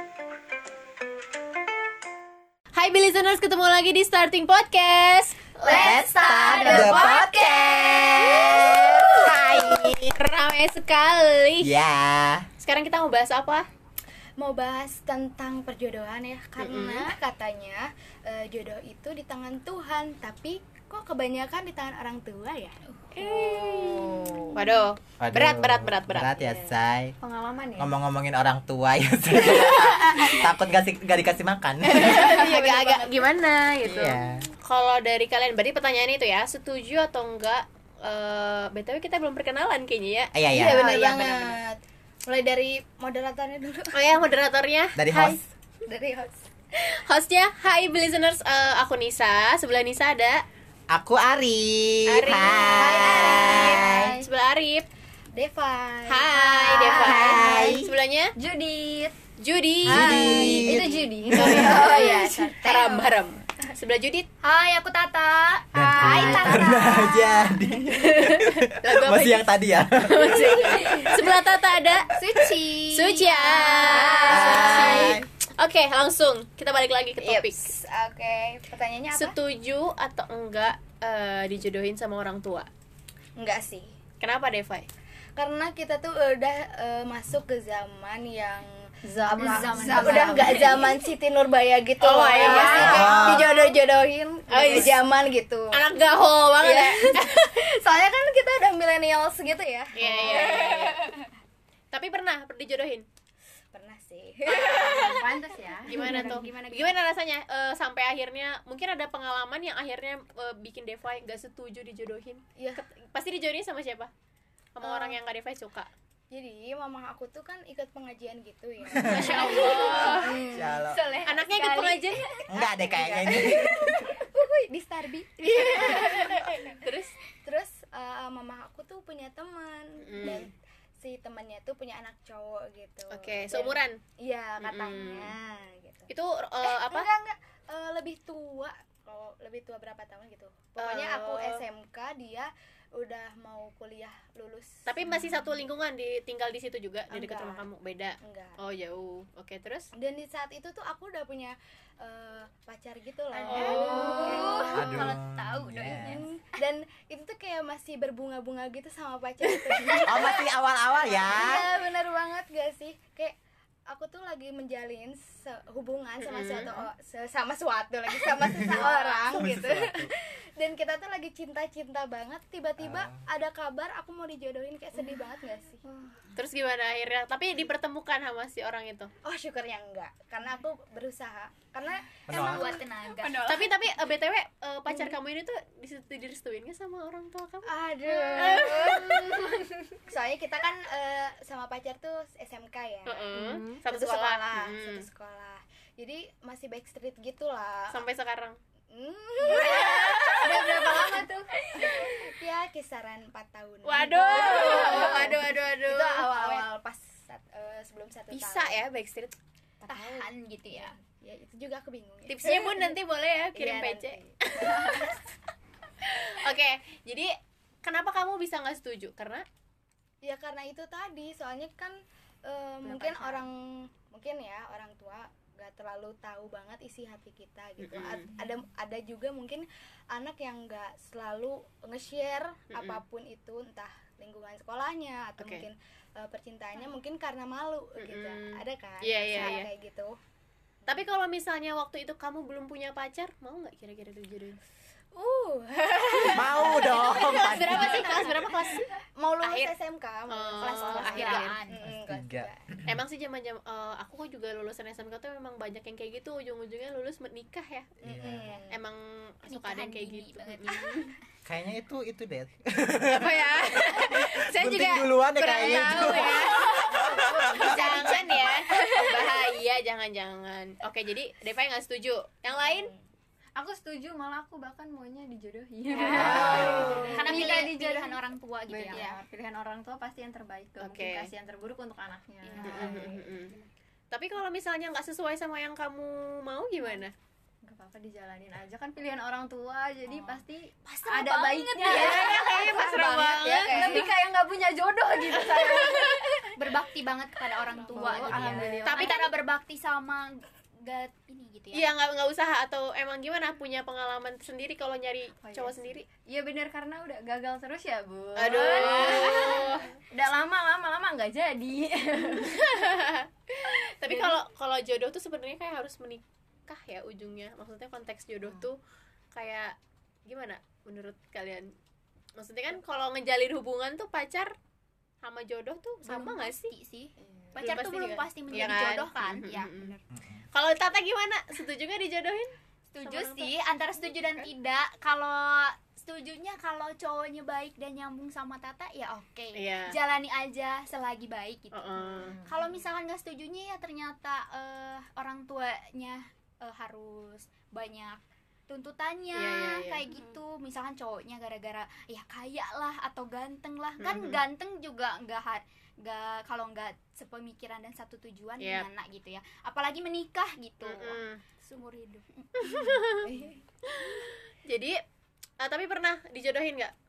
Hai Billy Listeners, ketemu lagi di Starting Podcast Let's start the podcast Hai Ramai sekali Ya, Sekarang kita mau bahas apa? Mau bahas tentang perjodohan ya Karena katanya eh, jodoh itu di tangan Tuhan Tapi kok kebanyakan di tangan orang tua ya? Waduh, Waduh, berat, berat, berat, berat Berat ya, Iya. say. Pengalaman ya? Ngomong-ngomongin orang tua ya, Say. Takut gak, sih- gak dikasih makan. Iya, agak-agak gimana gitu Iya. Kalau dari kalian, berarti pertanyaan itu ya Setuju atau enggak? Eh, BTW kita belum perkenalan kayaknya ya Iya, iya. Iya bener bener, banget bener, Mulai dari moderatornya dulu Oh ya, moderatornya Dari Hai. host. Dari host Hostnya, hai Billy Listeners, Eh, aku Nisa Sebelah Nisa ada Aku Ari. Arif. Hai. Hai. Sebelah Arif Deva Hai, Deva Hai. Sebelahnya Judit Judi Itu Judit Oh, iya Haram, haram Sebelah Judit Hai aku Tata Dan ku pernah jadi. Lagu apa Masih ini? yang tadi ya. Sebelah Tata ada Suci Ah, Suci Ah, ya. Hai. Oke langsung Kita balik lagi ke topik Yeps, Oke, pertanyaannya apa? Setuju atau enggak eh, Dijodohin sama orang tua Enggak sih Kenapa Devai? karena kita tuh udah eh, masuk ke zaman yang Zaman. apa? Zaman. Zaman. udah nggak zaman Siti Nurbaya gitu Oh, loh iya. ya sih? Kayak Ah. dijodoh-jodohin Oh, dari iya. zaman gitu Anak gaul banget Iya. ya soalnya kan kita udah millennials gitu ya Iya iya iya. Tapi pernah dijodohin? pernah sih pantas ya Gimana tuh? Gimana, rasanya? Eh, sampai akhirnya mungkin ada pengalaman yang akhirnya eh, bikin Devai nggak setuju dijodohin. Iya. Ket- Pasti dijodohin sama siapa? Sama orang yang nggak Devai suka. jadi mamah aku tuh kan ikut pengajian gitu ya Masya Allah. Shalom. Anaknya ikut pengajian. Enggak deh kayaknya ini. Wuih, di Starbi Terus terus eh, mamah aku tuh punya teman Mm. dan si temannya tuh punya anak cowok gitu oke, Dan- seumuran. Hmm. iya katanya gitu Itu eh, apa? Enggak, enggak. Eh, lebih tua. Kalau lebih tua berapa tahun gitu. Pokoknya aku Oh. SMK, dia udah mau kuliah lulus. Tapi masih satu lingkungan di tinggal di situ juga di dekat Enggak. rumah kamu. Beda. enggak. Oh, jauh. Oke, terus? Dan di saat itu tuh aku udah punya eh, pacar gitu loh. Oh. Aduh. Kalau tahu doanya. Hmm, Dan itu tuh kayak masih berbunga-bunga gitu sama pacar itu. Oh, masih awal-awal ya. Iya, bener banget gak sih? Kayak aku tuh lagi menjalin se- hubungan sama Mm-mm. Iya, suatu o- se- sama suatu lagi sama seseorang gitu. Dan kita tuh lagi cinta-cinta banget, Ah. tiba-tiba ada kabar aku mau dijodohin kayak sedih banget gak sih? Terus gimana akhirnya? Tapi dipertemukan sama si orang itu. Oh, syukurnya enggak. Karena aku berusaha. Karena Menolak. Buat tenaga. Tapi tapi eh, BTW eh, pacar kamu ini tuh disetujui direstuin nggak sama orang tua kamu? aduh. Soalnya kita kan eh, sama pacar tuh SMK ya. Heeh. Satu, Satu sekolah. Hmm. satu sekolah. Jadi masih backstreet gitu lah. Sampai sekarang. Hmm. Udah berapa lama tuh? ya kisaran 4 tahun. Waduh. Waduh, waduh, waduh. Itu awal-awal pas sat- eh, sebelum satu Bisa tahun. ya backstreet. Tahan gitu ya. Ya itu juga aku bingung. ya. Tipsnya pun nanti boleh ya kirim Iya, PC. nanti. Oke, jadi kenapa kamu bisa nggak setuju? Karena Ya karena itu tadi, soalnya kan eh, mungkin orang mungkin ya orang tua gak terlalu tahu banget isi hati kita gitu. Mm-mm. Ad- Ada ada juga mungkin anak yang gak selalu nge-share Mm-mm. apapun itu entah lingkungan sekolahnya atau Oke. mungkin eh, percintaannya mungkin karena malu gitu. Mm-mm. Ada kan? Iya, iya, masalah iya. kayak gitu. tapi kalau misalnya waktu itu kamu belum punya pacar, mau nggak kira-kira dijodohin? Uh, Mau dong. Kelas berapa sih? Kelas berapa kelas? mau lulus Akhir. SMK, mau Oh, kelas kelas akhir, tiga. akhir. Mm, Kelas kelas tiga. tiga. Emang sih zaman jam eh, aku juga lulusan SMK tuh memang banyak yang kayak gitu ujung-ujungnya lulus menikah ya. Iya. Mm-mm. Emang suka ada yang kayak Nikahan dini gitu. banget. Kayaknya itu itu deh. Apa ya? Saya Penting juga duluan ya kurang kayaknya tahu ya. jangan ya. Bahaya jangan-jangan. Oke, jadi Deva yang nggak setuju. Yang lain? aku setuju malah aku bahkan maunya Iya. dijodohin Karena Milih- pilihan, dijodohin. pilihan orang tua gitu Iya, ya. pilihan orang tua pasti yang terbaik Oke. gak mungkin kasih yang terburuk untuk anaknya Nah, Iya. Mm-mm. Tapi kalau misalnya nggak sesuai sama yang kamu mau gimana? Gak apa-apa dijalanin aja kan pilihan orang tua jadi pasti Pasrah ada banget baiknya ya. kayaknya pasrah Iya, banget ya, kayak- lebih kayak nggak punya jodoh gitu saya berbakti banget kepada orang tua Oh, gitu ya. alhamdulillah. Tapi cara berbakti sama God ini gitu ya. Iya nggak nggak usah atau emang gimana punya pengalaman sendiri kalau nyari Oh, iya cowok sih. sendiri? Iya bener karena udah gagal terus ya bu Aduh. udah lama lama lama nggak jadi Tapi kalau kalau jodoh tuh sebenarnya kayak harus menikah ya ujungnya. Maksudnya konteks jodoh Hmm. tuh kayak gimana menurut kalian? Maksudnya kan kalau ngejalin hubungan tuh pacar sama jodoh tuh sama nggak sih? Iya. Pasti sih. Pacar Belum tuh pasti belum juga. pasti Iya menjadi kan? jodoh kan? Mhm, Ya, mhm. bener. Kalau Tata gimana? Setuju nggak dijodohin? Sama Setuju Iya. orang sih, antara setuju dan tidak. Kalau setujunya kalau cowoknya baik dan nyambung sama Tata ya oke. Iya. Oh, Jalani aja selagi baik gitu. Heeh. Kalau misalkan nggak setujunya ya ternyata eh, orang tuanya eh, harus banyak tuntutannya Iya, iya, iya. kayak gitu. Misalkan cowoknya gara-gara ya kaya lah atau ganteng lah. Mhm. Kan ganteng juga nggak har- nggak kalau nggak sepemikiran dan satu tujuan Yap. gimana gitu ya. Apalagi menikah gitu. Mhm. Seumur hidup. Jadi eh, tapi pernah dijodohin nggak?